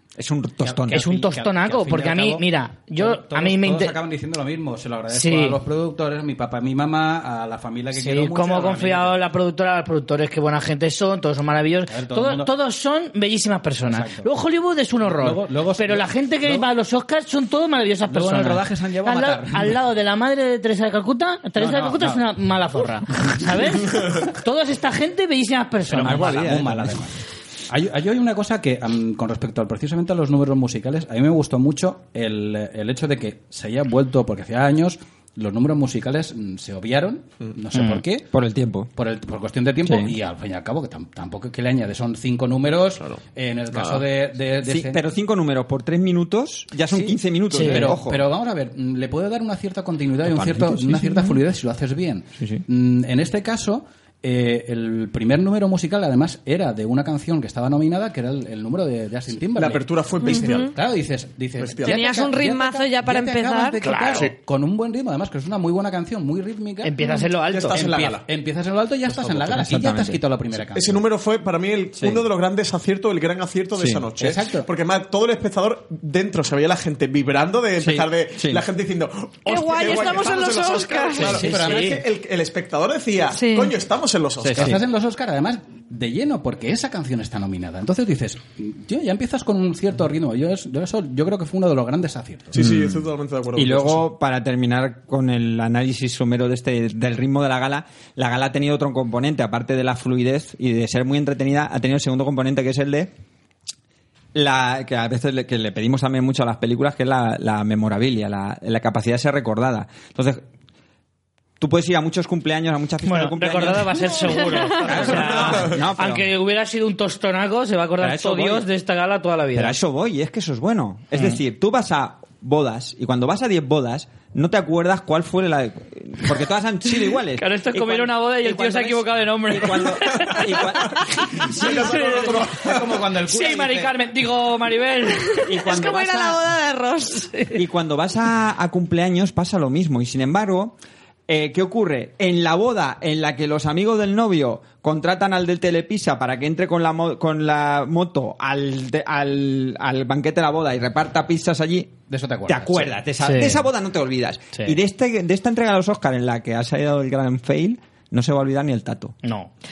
Es un tostón. Que al Es un fin- que al- tostonaco, que al fin y porque al a mí, cabo, mira, yo- to- todos- a mí me todos inte- acaban diciendo lo mismo, se lo agradezco Sí. a los productores, a mi papá, a mi mamá, a la familia que Sí, quiero mucho. cómo ha realmente. confiado la productora, los productores, qué buena gente son, todos son maravillosos. A ver, todo el todos, mundo- todos son bellísimas personas. Exacto. Luego Hollywood es un horror. Luego- luego- pero la gente que luego- va a los Oscars son todos maravillosas Luego en el personas. rodaje se han llevado al, a lado, matar. al lado de la madre de Teresa de Calcuta, Teresa No, de no, Calcuta no. es una mala zorra. ¿Sabes? Todas esta gente, bellísimas Pero personas. muy mala, valía, muy ¿eh? mala, además. Hay, hay hoy una cosa que, am, con respecto al, precisamente a los números musicales, a mí me gustó mucho el, el hecho de que se haya vuelto, porque hacía años los números musicales mm, se obviaron, no Mm. sé por qué. Por el tiempo. Por, el- por cuestión de tiempo Sí. y al fin y al cabo que tam- tampoco que le añade son cinco números en el caso de, de- de Sí, ese- pero cinco números por tres minutos ya son Sí, 15 minutos. sí, ¿eh? pero, Ojo. pero vamos a ver, mm, le puede dar una cierta continuidad y un Totalmente, cierto, sí, una sí, cierta sí. fluidez si lo haces bien. Sí, sí. Mm, En este caso, eh, el primer número musical además era de una canción que estaba nominada, que era el, el número de, de Justin Timberlake. La apertura fue bestial. Claro, dices, dices Bestial. ya te Tenías ca- un te ritmazo ca- ya para te acabas empezar. de tocar Claro. Sí. Con un buen ritmo, además, que es una muy buena canción, muy rítmica. Empiezas en lo alto. estás en la Empie- gala. Empiezas en lo alto y ya estás en la gala. Y ya te has Exactamente. quitado la primera canción. Ese número fue para mí el- uno de los grandes aciertos, el gran acierto de Sí, esa noche. exacto. Porque más todo el espectador dentro se veía la gente vibrando de Sí, empezar de sí. la gente diciendo Qué "Hostia, guay, estamos en los Oscars. Claro, Sí, sí, pero además sí. que el, el espectador decía, Sí. coño, estamos en los Oscars. Estás en los Oscar además de lleno porque esa canción está nominada. Entonces dices, tío, ya empiezas con un cierto ritmo. Yo, es- yo eso yo creo que fue uno de los grandes aciertos. Sí, sí, estoy totalmente de acuerdo. Y con eso. luego, para terminar con el análisis somero de este, del ritmo de la gala, la gala ha tenido otro componente, aparte de la fluidez y de ser muy entretenida, ha tenido el segundo componente que es el de la que a veces le, que le pedimos también mucho a las películas, que es la, la memorabilia, la, la capacidad de ser recordada. Entonces, tú puedes ir a muchos cumpleaños, a muchas fiestas de Bueno, cumpleaños. recordada va a ser seguro. O sea, No, pero- Aunque hubiera sido un tostonaco, se va a Pero a acordar eso todo voy. Dios de esta gala toda la vida. Pero a eso voy, es que eso es bueno. Mm. Es decir, tú vas a bodas y cuando vas a 10 bodas no te acuerdas cuál fue la... Porque todas han sido iguales. Claro, esto es Y como ir a cuando- una boda y el tío cuando se ha equivocado de nombre. Y cuando... y cua- Sí, Es como cuando el cura Sí, dice- Mari Carmen, digo Maribel. y Es cuando como ir vas a la a- boda de Ross. y cuando vas a, a cumpleaños pasa lo mismo. Y sin embargo, eh, ¿qué ocurre? En la boda en la que los amigos del novio contratan al del Telepisa para que entre con la, mo- con la moto al, de- al, al banquete de la boda y reparta pizzas allí. De eso te acuerdas. Te acuerdas, de, esa, Sí. de esa boda no te olvidas. Sí. Y de, este, de esta entrega de los Oscar en la que ha salido el gran fail, no se va a olvidar ni el tato. No.